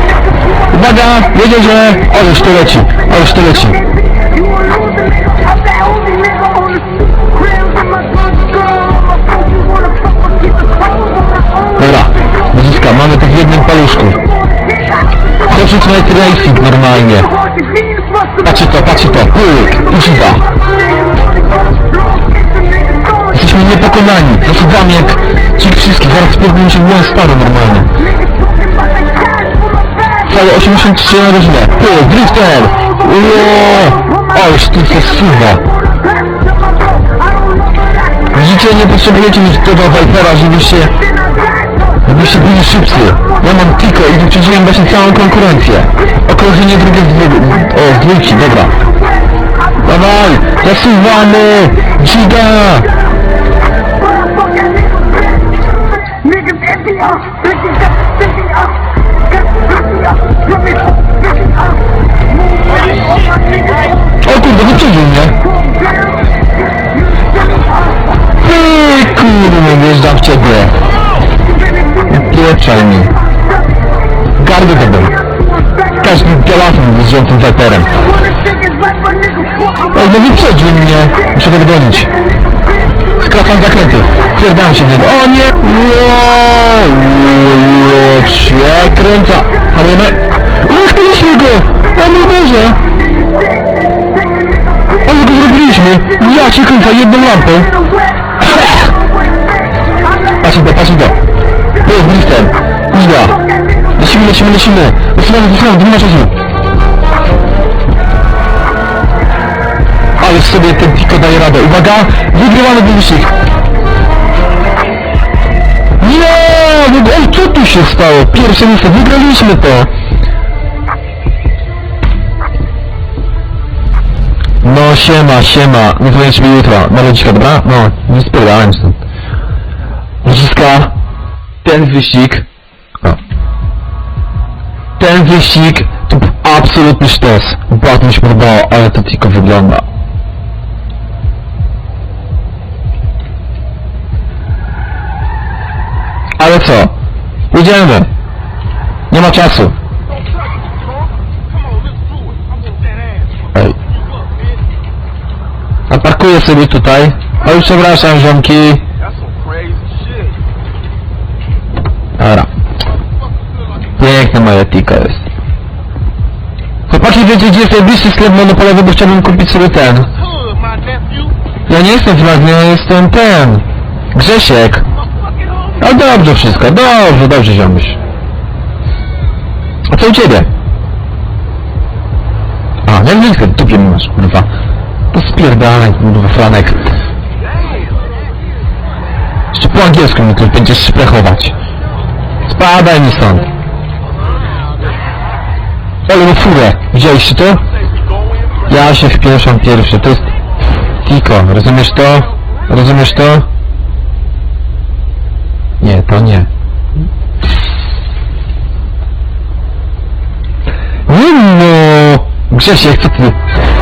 Uwaga, wiedział, że orzeż tu leci, orzeż tu leci. Dobra, muzyka, mamy tych jednym paluszku. Chodzić na tracing normalnie. Patrzcie to, patrzcie to, pyk, używa. Jesteśmy niepokonani, zasuwam jak ci wszystkich, zaraz pewnie się byłem stary normalnie. Całe 83 na rodzinę. Pyk, drifter. Ujo. O, już tu się suwa. Widzicie, nie potrzebujecie mieć tego Vipera, żebyście, żebyście byli szybcy. Ja mam Tico i wyprzedziłem właśnie całą konkurencję. Okrążenie drugie z dwu... O, dwójki, dobra. Dawaj, zasuwamy! Giga! Niggas w ciebie. Pieczaj mi. Gardy to był. Każdy telefon z wziątym Viperem. Ej, no wyprzedził mnie. Muszę go dogonić. Skracam zakręty. Pierdam się w niego. O nie! Wow! Się kręca. Hamujemy. Utknęliśmy go! O mój Boże! Ale go zrobiliśmy! Ja cię kręcę jedną lampą! Patrzcie to, patrzcie to! To jest driftem! Iza! Lecimy, lecimy, lecimy! Lecimy, lecimy, nie ma czasu! Ale sobie ten Pico daje radę. Uwaga! Wygrywamy wyścig! Nie! no, Ej, co tu się stało? Pierwsze miejsce, wygraliśmy to! No siema, siema, nie zobaczymy jutro, na lodziska, dobra? No, nie spierdałem stąd. Lodziska, ten wyścig. Ten wyścig to był absolutny sztos. Bardzo mi się podobało, ale to tylko wygląda. Ale co? Jedziemy. Nie ma czasu. Ej. Zaparkuję sobie tutaj. Oj, przepraszam, ziomki. Piękne moje Tika jest. Chłopaki, wiecie gdzie jest najbliższy sklep monopolowy, bo chciałbym kupić sobie ten. Ja nie jestem Flag, ja jestem ten. Grzesiek. Home. No dobrze wszystko, dobrze, dobrze ziomuś. A co u ciebie? A, jak blisko dupie mi masz, kurwa. To spierdalaj, kurwa, Franek. Jeszcze po angielsku mi tu będziesz szprechować. Spadaj mi stąd. Ale furę, widzieliście to? Ja się wpieszam pierwszy, to jest... Tiko, rozumiesz to? Rozumiesz to? Nie, to nie. No! Grzesiek, co ty?